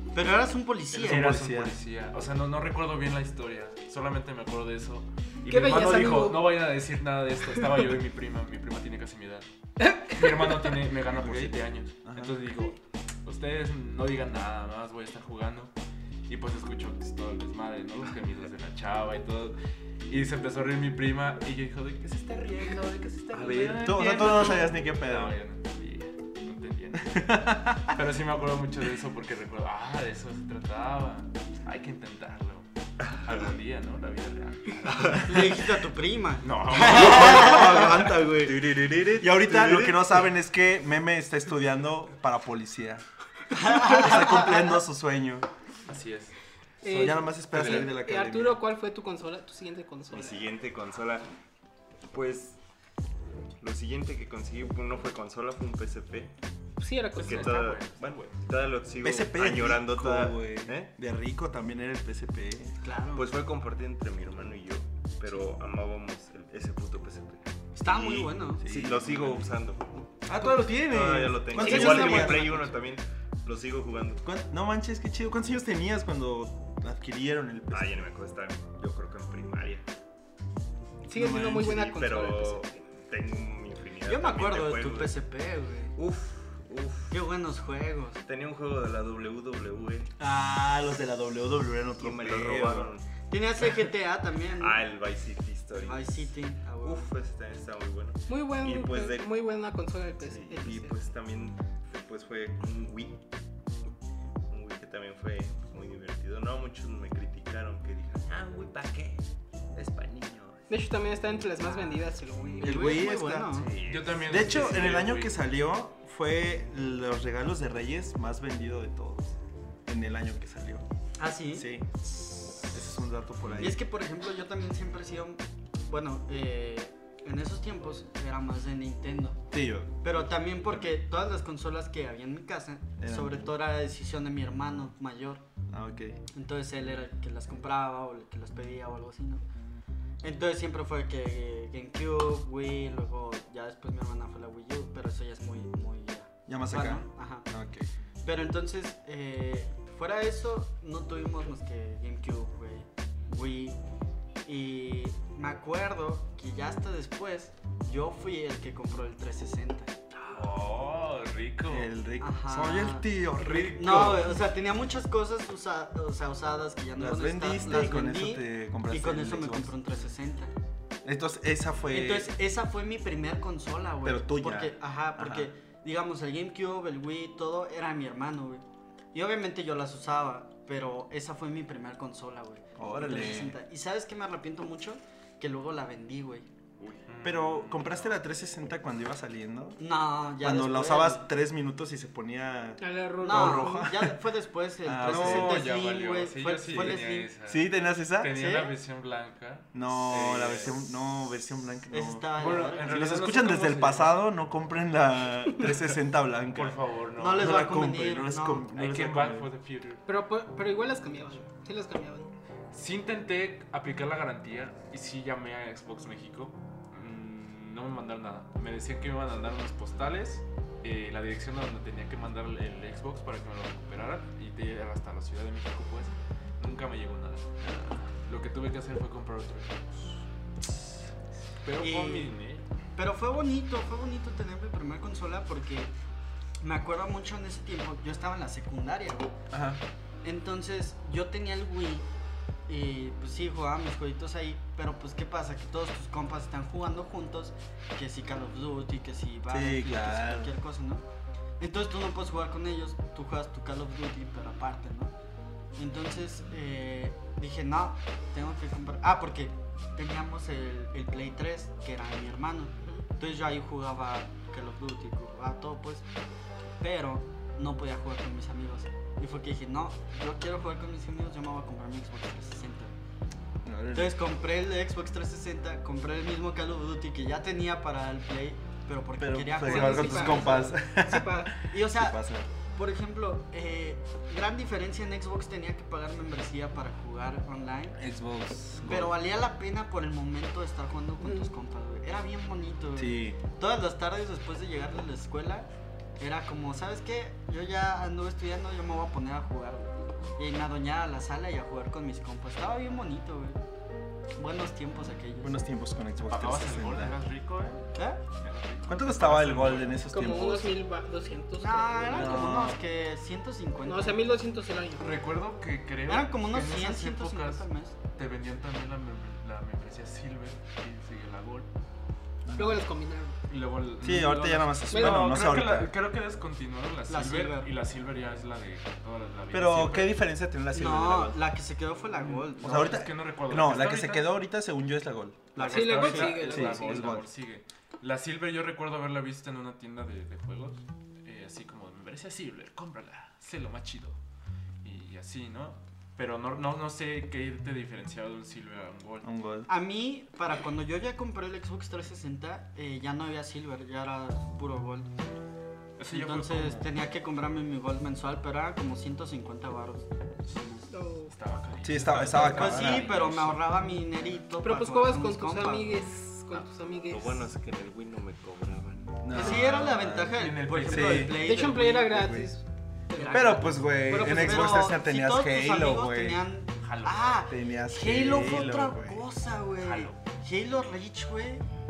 Pero eras un policía. Era- Eras un policía. policía. O sea, no, no recuerdo bien la historia, solamente me acuerdo de eso. Y ¿Qué mi hermano veías, dijo, amigo? no vayan a decir nada de esto. Estaba yo y mi prima, mi prima tiene casi mi edad. Mi hermano tiene, me gana por Ok. 7 años. Ajá. Entonces digo, ustedes no digan nada, nada más voy a estar jugando. Y pues escucho pues, todo el desmadre, ¿no? Los gemidos de la chava y todo. Y se empezó a reír mi prima y yo dijo, ¿de qué se está riendo? ¿De qué se está A riendo? ver, no Tú, o sea, tú entiendo". no sabías ni qué pedo. No, yo no entendía, no entendía Pero sí me acuerdo mucho de eso porque recuerdo, ah, de eso se trataba. Hay que intentarlo. Algún día, ¿no? La vida real. Le dijiste a tu prima. No, Aguanta, güey. güey. Y ahorita lo que no saben es que Meme está estudiando para policía. Está cumpliendo su sueño. así es. So, ya nomás espera salir de la eh, academia. Arturo, ¿cuál fue tu consola? Tu siguiente consola. Mi siguiente consola. Pues. Lo siguiente que conseguí no fue consola, fue un PSP. Pues Sí, era Porque consola. toda, bueno, bueno, toda lo sigo PSP. añorando rico, toda. güey. ¿eh? De rico también era el PSP. Claro. Pues fue compartido entre mi hermano y yo. Pero amábamos el- ese puto PSP. Estaba muy Y- bueno. Sí, lo sigo usando. Ah, todavía lo tiene. Todavía lo tengo. ¿Cuántos Igual que años mi tenías? Play 1 también. Lo sigo jugando. ¿Cuán- No manches, qué chido. ¿Cuántos años tenías cuando adquirieron el PSP? Ah, ya no me acuerdo. estaba, Yo creo que en primaria. Sigue No siendo muy manches, buena Sí, consola. pero el PSP. tengo mi infinidad. Yo me también acuerdo de tu juegos. PSP, güey. Uf, uf. Qué buenos juegos. Tenía un juego de la WWE Ah, los de la WWE no y me lo pedo. robaron. Tenías el GTA también. ¿no? Ah, el Vice City Story. Vice City. Ah, güey. Uf, ese también está muy bueno. Muy, buen- Y pues de- muy buena consola el PS- el Y PSP. pues también pues fue un Wii. Un Wii que también fue muy divertido. No, muchos me criticaron que dijeron, ah, un Wii, ¿para qué? Es para niños. De hecho, también está entre las más vendidas el Wii. El Wii Wii es muy está- bueno. Sí. Yo también. De hecho, Sí, en el año güey. que salió fue los regalos de Reyes más vendido de todos. En el año que salió. Ah, sí. Sí. Ese es un dato por ahí. Y es que, por ejemplo, yo también siempre he sido. Bueno, eh, en esos tiempos era más de Nintendo. Sí, yo. Pero también porque todas las consolas que había en mi casa, Eran- sobre todo era decisión de mi hermano mayor. Ah, ok. Entonces él era el que las compraba o el que las pedía o algo así, ¿no? Entonces siempre fue que GameCube, Wii, luego ya después mi hermana fue la Wii U, pero eso ya es muy, muy... ya, Ya más urbano, acá. Ajá. Ah, Ok. Pero entonces, eh, fuera de eso, no tuvimos más que GameCube, güey, Wii. Y me acuerdo que ya hasta después yo fui el que compró el 360. Oh, rico. El rico. Ajá. Soy el tío rico. No, güey, o sea, tenía muchas cosas usa- o sea, usadas que ya no Las iban a estar, vendiste las y con vendí, eso te compraste. Y con el eso me Xbox. compré un 360. Entonces, esa fue. Entonces, esa fue mi primer consola, güey. Pero tuya. Porque, ajá, porque, digamos, el GameCube, el Wii, todo era mi hermano, güey. Y obviamente yo las usaba, pero esa fue mi primer consola, güey. el Órale. 360. Y sabes que me arrepiento mucho que luego la vendí, güey. Mm. Pero, ¿compraste la 360 cuando iba saliendo? No, ya cuando la después. usabas tres minutos y se ponía. A la roja. No, roja. ya fue después el Ah, 360 No, ya Slim, valió. güey. Sí, fue yo sí fue el tenía Slim. esa. ¿Sí? ¿Tenías esa? Tenía ¿Sí? la versión blanca. No, Sí. la versión. No, versión blanca. No. Esa estaba Bueno, de- en Si realidad nos no sé escuchan cómo desde el se- pasado, no compren la 360 blanca. Por favor, no. No les No va la a convenir. compren, no les no. com- no I les va came a back convenir. for the future. Pero, pero igual las cambiaban. Sí las cambiaban. Sí intenté aplicar la garantía y sí llamé a Xbox México. Mm, No me mandaron nada. Me decían que me iban a mandar unos postales, eh, la dirección a donde tenía que mandar el- el Xbox para que me lo recuperaran y te llegara hasta la Ciudad de México, pues. Nunca me llegó nada. Lo que tuve que hacer fue comprar otro Xbox. Pero Y- con mi dinero. Pero fue bonito, fue bonito tener mi primer consola porque me acuerdo mucho en ese tiempo, yo estaba en la secundaria, güey. Ajá. Entonces yo tenía el Wii y pues sí, jugaba mis jueguitos ahí, pero pues qué pasa, que todos tus compas están jugando juntos, que si Call of Duty, que si Battlefield, que si claro. cualquier cosa, ¿no? Entonces tú no puedes jugar con ellos, tú juegas tu Call of Duty, pero aparte, ¿no? Entonces eh, dije, no, tengo que comprar... Ah, porque teníamos el, el Play 3, que era de mi hermano. Entonces yo ahí jugaba Call of Duty, jugaba todo pues, pero no podía jugar con mis amigos. Y fue que dije, no, yo quiero jugar con mis amigos, yo me voy a comprar mi Xbox 360. Entonces compré el Xbox 360, compré el mismo Call of Duty que ya tenía para el Play, pero porque Pero quería pues, jugar igual jugar con mis tus sí, compas. amigos. Sí, pa. Y o ¿Qué sea, pasa? por ejemplo, eh, gran diferencia en Xbox tenía que pagar membresía para jugar online. Xbox. Pero Gold. valía la pena por el momento de estar jugando con tus Mm. compas, güey. Era bien bonito, güey. Sí. Todas las tardes después de llegar de la escuela, era como, ¿sabes qué? Yo ya anduve estudiando, yo me voy a poner a jugar, güey. Y me adoñaba a la sala y a jugar con mis compas. Estaba bien bonito, güey. Buenos tiempos aquellos. Buenos tiempos con Xbox Pagabas el gol, 360. eras rico, ¿eh? ¿Eh? Eras rico. ¿Cuánto costaba Pagabas el Gold en esos Como tiempos? unos 1200. No, eran No. como unos que 150. No, o sea, 1200 el año. Recuerdo que creo Eran como unos que en 100, esas 150 épocas al mes. te vendían también la, mem- la membresía Silver y sigue la Gold. Luego los combinaron. Y luego el- Sí, luego ahorita ya la- nada más es- Bueno, bueno, no sé creo, que ahorita. la- creo que descontinuaron la, La Silver, Silver. y la Silver ya es la de toda la, la vida Pero, ¿qué siempre. diferencia tiene la Silver de la No, Gold? la que se quedó fue la Gold. O No, sea, ahorita- es que no recuerdo. No, está la que se ahorita- quedó ahorita, según yo, es la Gold. La Sí, la está Gold ahorita- sigue, la La Sí, Gold sí, Gold, es la Gold. Gold sigue. La Silver yo recuerdo haberla visto en una tienda de, de juegos. eh, así como, me parece Silver, cómprala, sé lo más chido. Y, así, ¿no? Pero no, no, no sé qué te diferenciaba de un Silver a un Gold. Un Gold. A mí, para cuando yo ya compré el Xbox 360, eh, ya no había Silver, ya era puro Gold. Eso ya fue Entonces como- tenía que comprarme mi Gold mensual, pero era como 150 baros. No. Estaba carito. Sí, estaba- estaba Pues Ah, sí, caray, pero me ahorraba mi dinerito. Pero para pues jugar jugabas con mis tus compas. amigues. Con tus amigues. Lo pues bueno es que en el Wii no me cobraban. No, Pues sí, era la no, ventaja en del el por Play, ejemplo, sí. del Play. De hecho, en del Play era Wii. gratis. Era Pero gratis. pues, güey, Pero, en pues, Xbox pero 360 si tenías todos tus Halo, amigos güey. tenían- Halo. Ah, Tenías Halo fue otra güey. cosa, güey. Halo. Halo Reach, güey.